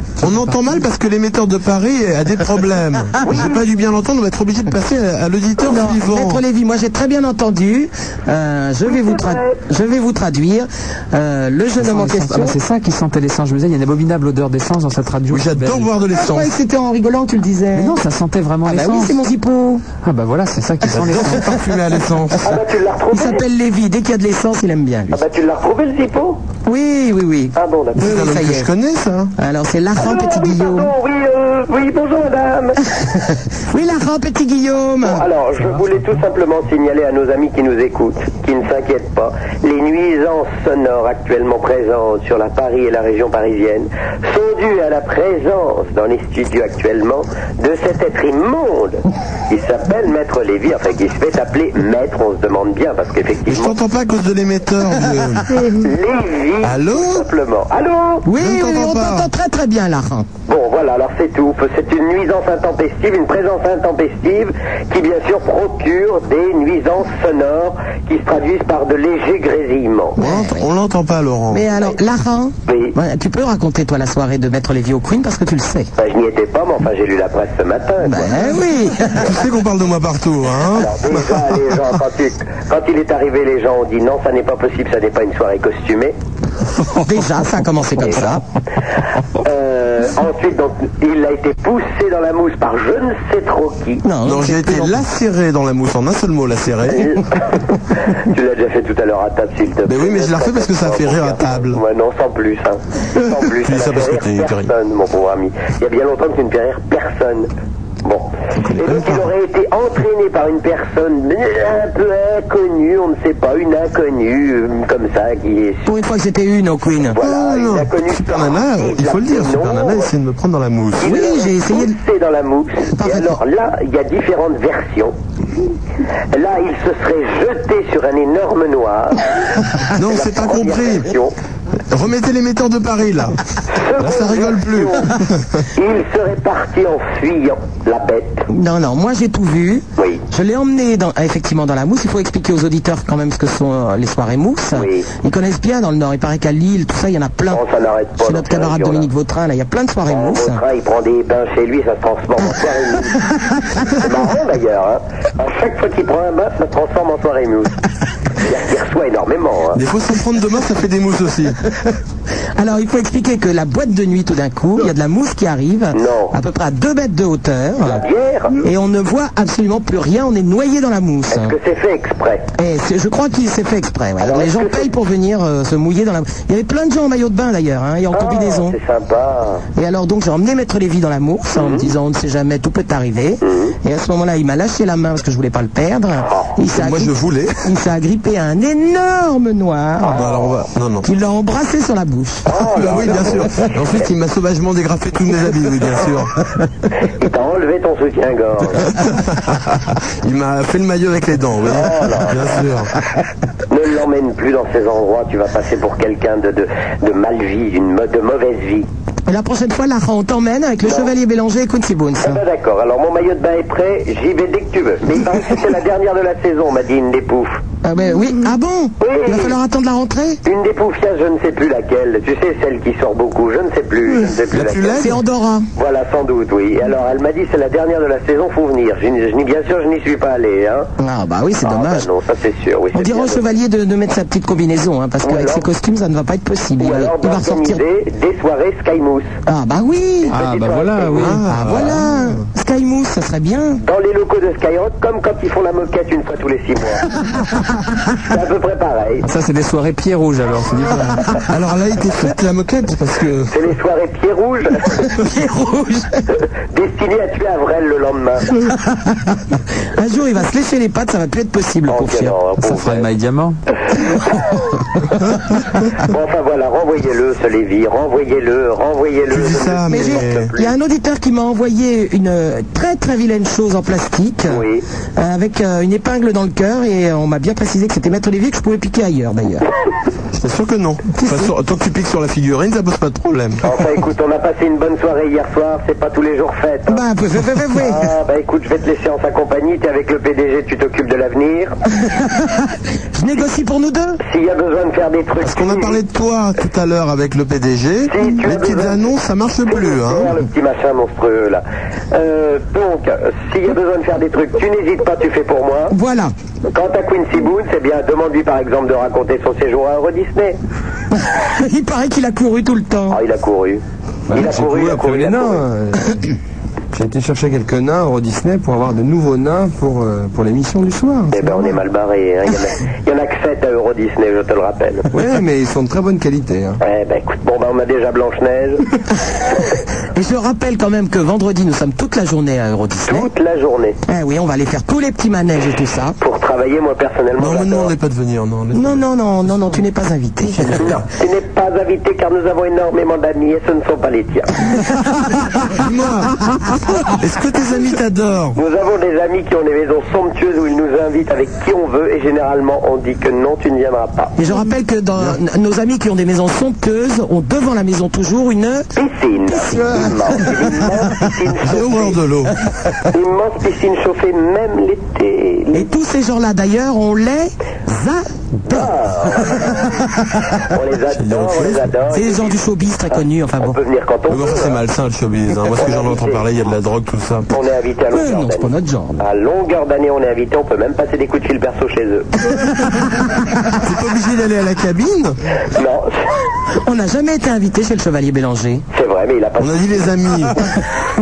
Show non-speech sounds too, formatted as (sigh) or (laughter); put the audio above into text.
On entend mal parce que l'émetteur de Paris a des problèmes. J'ai pas dû bien l'entendre, on va être obligé de passer à, à l'auditeur Non, suivant. Maître Lévy, moi j'ai très bien entendu. Euh, je, vais vous tra- je vais vous traduire. Euh, le jeune homme en question. Ah, c'est ça qui sentait l'essence. Je me disais, il y a une abominable odeur d'essence dans cette radio. Belle. Ah, je croyais que c'était en rigolant que tu le disais. non, ça sentait vraiment Ah bah l'essence. oui, c'est mon zippo. Ah bah voilà, c'est ça qui sent l'essence. parfumé à l'essence. Ah, bah, Il s'appelle Lévy. Dès qu'il y a de l'essence, il aime bien. lui. Ah bah tu l'as retrouvé le zippo Oui, oui, oui. Ah bon, d'accord. Oui, oui, ça y est. connais ça. hein. Alors c'est Laurent Allô, Petit oui, Guillaume. pardon, oui, euh, oui, bonjour madame. Oui, Laurent Petit Guillaume. Alors, je voulais tout simplement signaler à nos amis qui nous écoutent, qui ne s'inquiètent pas, les nuisances sonores actuellement présentes sur la Paris et la région parisienne sont dues à la présence dans les studios actuellement de cet être immonde qui s'appelle Maître Lévy, enfin qui se fait appeler Maître, on se demande bien, parce Mais je qu'effectivement, t'entends pas à cause de l'émetteur. de- Lévy, Allô tout simplement. Allô Oui, oui, on t'entend très très bien, Laurent. Bon, voilà, alors c'est tout. C'est une nuisance intempestive, une présence intempestive qui, bien sûr, procure des nuisances sonores qui se traduisent par de légers grésillements. On l'entend- On l'entend pas, Laurent. Mais alors, Laurent, Oui. voilà, tu peux raconter toi la soirée de Maître Lévy au Queen parce que tu le sais. Enfin, je n'y étais pas, mais enfin, j'ai lu la presse ce matin. quoi. Ben oui. (laughs) Tu sais qu'on parle de moi partout, hein Alors déjà, les gens, quand, tu- quand il est arrivé, les gens ont dit non, ça n'est pas possible, ça n'est pas une soirée costumée. Déjà, ça a commencé comme ça. Euh, ensuite, donc, il a été poussé dans la mousse par je ne sais trop qui. Non, Non, c'est j'ai été plus- lacéré dans la mousse, en un seul mot, lacéré. (laughs) tu l'as déjà fait tout à l'heure à table, s'il te plaît. Mais oui, mais je la refais parce que ça fait rire à table. Ouais, non, sans plus, (laughs) hein. Sans plus. Tu dis ça ne parce fait que rire t'es- t'es Personne, mon pauvre ami. Il y a bien longtemps que tu ne fais rire personne. Bon. Et donc, il aurait été entraîné par une personne un peu inconnue, on ne sait pas, une inconnue, euh, comme ça, qui est... Pour une fois que c'était une au Queen. Voilà, une inconnue. Super Nana, Ah, il faut le dire, Super Nana essaie de me prendre dans la mousse. Oui, j'ai essayé de- C'est dans la mousse. Et alors là, il y a différentes versions. Là, il se serait jeté sur un énorme noir. (laughs) Non, c'est pas compris. Version. Remettez l'émetteur de Paris, là. Là, ça rigole plus. (laughs) Il serait parti en fuyant la bête. Non, non, moi j'ai tout vu. Oui. Je l'ai emmené dans, ah, effectivement dans la mousse. Il faut expliquer aux auditeurs quand même ce que sont euh, les soirées mousse. Oui. Ils connaissent bien dans le Nord. Il paraît qu'à Lille, tout ça, il y en a plein. Non, ça n'arrête pas Chez dans notre ces camarade régions-là. Dominique Vautrin, là, il y a plein de soirées Ah, mousse. Vautrin, il prend des bains chez lui, ça se transforme en soirée (laughs) mousse. C'est marrant d'ailleurs. Hein. À chaque fois qu'il prend un bain, ça se transforme en soirée mousse. C'est-à-dire qu'il reçoit énormément. hein. Des fois, sans prendre demain, ça fait des mousses aussi. (laughs) Alors, il faut expliquer que la boîte de nuit, tout d'un coup, il y a de la mousse qui arrive, Non. à peu près à 2 mètres de hauteur, La bière, et on ne voit absolument plus rien, on est noyé dans la mousse. est-ce que c'est fait exprès Et Eh, c'est- je crois qu'il s'est fait exprès. ouais. Alors, les est-ce gens que c'est- payent pour venir euh, se mouiller dans la mousse. Il y avait plein de gens en maillot de bain d'ailleurs, hein, et en combinaison. C'est sympa. Et alors donc j'ai emmené Maître Lévy dans la mousse en me disant on ne sait jamais, tout peut arriver. Et à ce moment-là, il m'a lâché la main parce que je voulais pas le perdre. Il s'est Moi, agri- je voulais. (laughs) il s'est agrippé à un énorme noir Non, alors on va. Non, non. qui l'a embrassé sur la bouche. Bah oui, bien sûr. Et ensuite, il m'a sauvagement dégrafé tous mes habits, oui, bien sûr. Il t'a enlevé ton soutien-gorge. Il m'a fait le maillot avec les dents, oui. Bien sûr. ne l'emmène plus dans ces endroits, tu vas passer pour quelqu'un de, de, de mal vie, d'une mo- de mauvaise vie. Et la prochaine fois, Lara, on t'emmène avec le Chevalier Bélanger et Quincy Boons. Ah ben d'accord, alors mon maillot de bain est prêt, j'y vais dès que tu veux. Mais il paraît que c'est la dernière de la saison, m'a dit une des poufs. Ah ben oui, ah bon Il va falloir attendre la rentrée Une des poufias, je ne sais plus laquelle. Tu sais, celle qui sort beaucoup, je ne sais plus. Je ne sais plus La plus laquelle. laide C'est Andorra. Voilà, sans doute, oui. Alors, elle m'a dit, c'est la dernière de la saison, faut venir. Je, n'y- je n'y- bien sûr, je n'y suis pas allé, hein. Ah bah oui, c'est dommage. non, ça c'est sûr, oui. On c'est dira bien au Chevalier de, de mettre sa petite combinaison, hein, parce qu'avec ses costumes, ça ne va pas être possible. Il va- Alors, il va ressortir. d'organiser des soirées Skymousse. Ah bah oui Ah, bah voilà, oui. Ah, Ah. voilà Skymousse, ça serait bien. Dans les locaux de Skyrock, comme quand ils font la moquette une fois tous les (laughs) six mois. c'est à peu près pareil. (laughs) Ça, c'est des soirées pieds rouges alors. c'est différent. Alors elle a été faite la moquette parce que. C'est les soirées pieds rouges. (laughs) pieds rouges. (laughs) Destinées à tuer Avrel le lendemain. Un jour, il va se lécher les pattes, ça va plus être possible, pour fier. Ça ferait maille diamant. Bon, enfin voilà, renvoyez-le, ce Lévi, renvoyez-le, renvoyez-le. Je ne Mais j'ai- il y a un auditeur qui m'a envoyé une euh, très très vilaine chose en plastique euh, avec euh, une épingle dans le cœur et euh, on m'a bien précisé que c'était Maître Olivier que je pouvais piquer ailleurs (laughs) d'ailleurs. C'est sûr que non. De toute façon, tant que tu piques sur la figurine, ça pose pas de problème. Enfin écoute, on a passé une bonne soirée hier soir, c'est pas tous les jours fête. Bah, Ah, bah écoute, je vais te laisser en sa compagnie, t'es avec le PDG, tu t'occupes de l'avenir. (laughs) je négocie pour nous deux S'il y a besoin de faire des trucs. Parce qu'on a parlé de toi tout à l'heure avec le PDG. Les petites annonces, ça marche plus. Faire Hein. le petit machin monstrueux là. Euh, donc, euh, s'il y a besoin de faire des trucs, tu n'hésites pas, tu fais pour moi. Voilà. Quant à Quincy Boone, c'est bien, demande-lui par exemple de raconter son séjour à Euro Disney. Il paraît qu'il a couru tout le temps. Ah, il a couru. il a J'ai couru, il a après couru. les nains. euh, (coughs) J'ai été chercher quelques nains au Disney pour avoir de nouveaux nains pour, euh, pour l'émission du soir. Eh ben, on est mal barré. hein. Il, y en a- il y en a que 7 à Euro Disney, je te le rappelle. Ouais, mais ils sont de très bonne qualité. hein. Eh ben, écoute, bon, ben, on a déjà (laughs) Blanche-Neige. Et je rappelle quand même que vendredi nous sommes toute la journée à Euro Disney. Toute la journée. Eh oui, on va aller faire tous les petits manèges et tout ça. Pour travailler, moi, personnellement. Non, mais j'adore. non, on n'est pas de venir. Non, on est- Non, non, non, non, non, tu n'es pas invité. Non, tu n'es pas invité car nous avons énormément d'amis et ce ne sont pas (laughs) les tiens. Est-ce que tes amis t'adorent Nous avons des amis qui ont des maisons somptueuses où ils nous invitent avec qui on veut et généralement on dit que non, tu ne viendras pas. Et je rappelle que dans nos amis qui ont des maisons somptueuses ont devant la maison toujours une Piscine. Immense, immense piscine Allez au bord de l'eau. chauffée. Immense piscine chauffée même Eh l'été. ben, Et tous ces gens-là, d'ailleurs, on les adore. On les adore, on les adore. C'est les gens du showbiz très connus, enfin On bon. peut venir quand on Mais bon, veut. ça, c'est hein. malsain le showbiz. hein. Moi, ce que j'en entends parler, il y a de la drogue, tout ça. On est invité à Ouais, longueur Euh, non, c'est pas d'année. notre genre. À longueur d'année, on est invité, on peut même passer des coups de fil perso chez eux. T'es pas obligé d'aller à la cabine non, (laughs) On n'a jamais été invité chez le Chevalier Bélanger. c'est vrai, mais il a pas. On a dit les amis.